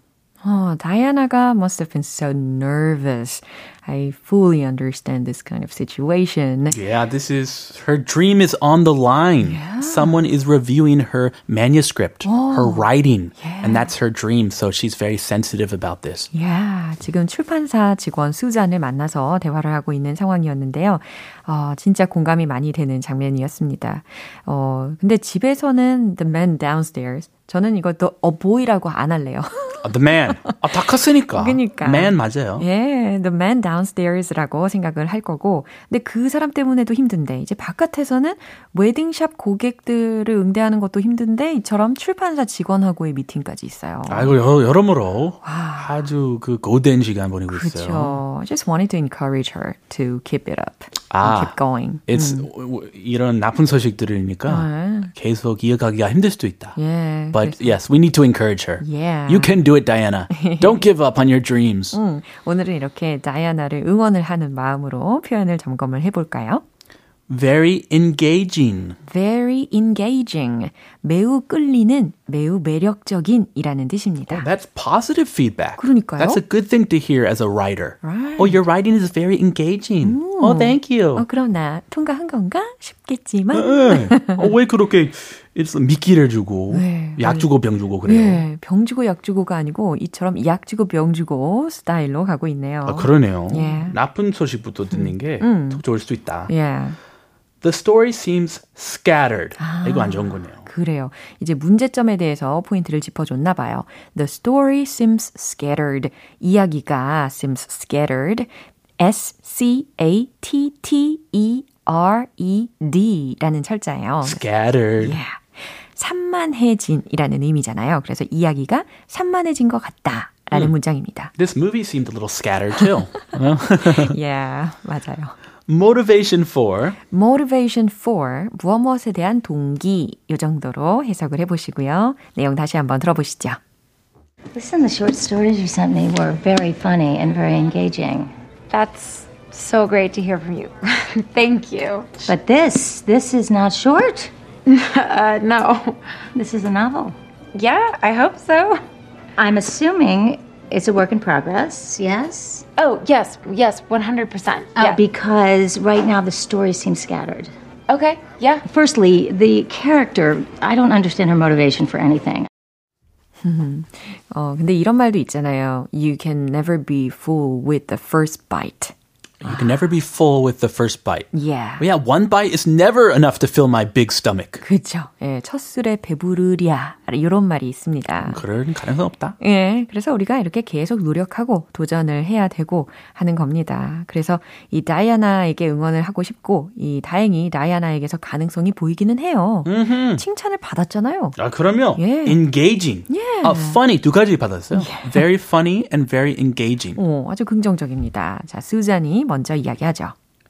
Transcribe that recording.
Oh, Diana가 must have been so nervous. I fully understand this kind of situation. Yeah, this is her dream is on the line. Yeah. Someone is reviewing her manuscript, oh, her writing, yeah. and that's her dream. So she's very sensitive about this. Yeah, 지금 출판사 직원 수잔을 만나서 대화를 하고 있는 상황이었는데요. 어, 진짜 공감이 많이 되는 장면이었습니다. 어, 근데 집에서는 the man downstairs. 저는 이것도 a boy라고 안 할래요. Uh, the man. 아, 다 컸으니까. 그러니까. Man 맞아요. 예, the man downstairs라고 생각을 할 거고, 근데 그 사람 때문에도 힘든데, 이제 바깥에서는 웨딩샵 고객들을 응대하는 것도 힘든데, 이처럼 출판사 직원하고의 미팅까지 있어요. 아이고 여, 여러모로 아주 그 고된 시간 보내고 있어요. 그렇죠. I just wanted to encourage her to keep it up, 아, and keep going. It's w- 이런 나쁜 소식 들으니까 네. 계속 이어가기가 힘들 수도 있다. 예. But 그래서- yes, we need to encourage her. Yeah. You can do it, Diana. Don't give up on your dreams. 음, 오늘은 이렇게 다이아나를 응원을 하는 마음으로 표현을 점검을 해볼까요? Very engaging. Very engaging. 매우 끌리는, 매우 매력적인 이라는 뜻입니다. That's positive feedback. 그러니까요. That's a good thing to hear as a writer. Right. Oh, your writing is very engaging. Oh, thank you. 어, 그럼 나 통과한 건가 싶겠지만. 네. 어, 왜 그렇게 it's 미끼를 주고 네, 약 주고 병 주고 그래요? 예, 병 주고 약 주고가 아니고 이처럼 약 주고 병 주고 스타일로 가고 있네요. 아, 그러네요. 예. 나쁜 소식부터 듣는 게더 좋을 수 있다. 예. The story seems scattered. 이거 안 좋은 거네요. 그래요. 이제 문제점에 대해서 포인트를 짚어줬나 봐요. The story seems scattered. 이야기가 seems scattered. S-C-A-T-T-E-R-E-D 라는 철자예요. Scattered. Yeah. 산만해진이라는 의미잖아요. 그래서 이야기가 산만해진 것 같다. 라는 문장입니다. This movie seemed a little scattered too. yeah, 맞아요. motivation for motivation for 무엇 무엇에 대한 동기 요 정도로 해석을 해 보시고요 내용 다시 한번 들어보시죠. Listen, the short stories you sent me were very funny and very engaging. That's so great to hear from you. Thank you. But this, this is not short. uh, no. This is a novel. Yeah, I hope so. I'm assuming it's a work in progress, yes? Oh, yes, yes, 100%. Because right now the story seems scattered. Okay, yeah. Firstly, the character, I don't understand her motivation for anything. 어, 근데 이런 말도 있잖아요. You can never be full with the first bite. You can never be full with the first bite. Yeah. Well, yeah, one bite is never enough to fill my big stomach. 그렇죠. 예, 첫 술에 배부르랴 이런 말이 있습니다. 그럴 가능성 없다. 예, 그래서 우리가 이렇게 계속 노력하고 도전을 해야 되고 하는 겁니다. 그래서 이 다이아나에게 응원을 하고 싶고, 이 다행히 다이아나에게서 가능성이 보이기는 해요. 칭찬을 받았잖아요. 아, 그러면 예. engaging. 예. 아, funny 두 가지 받았어요. Very funny and very engaging. 오, 아주 긍정적입니다. 자, 수잔이 먼저 이야기하죠.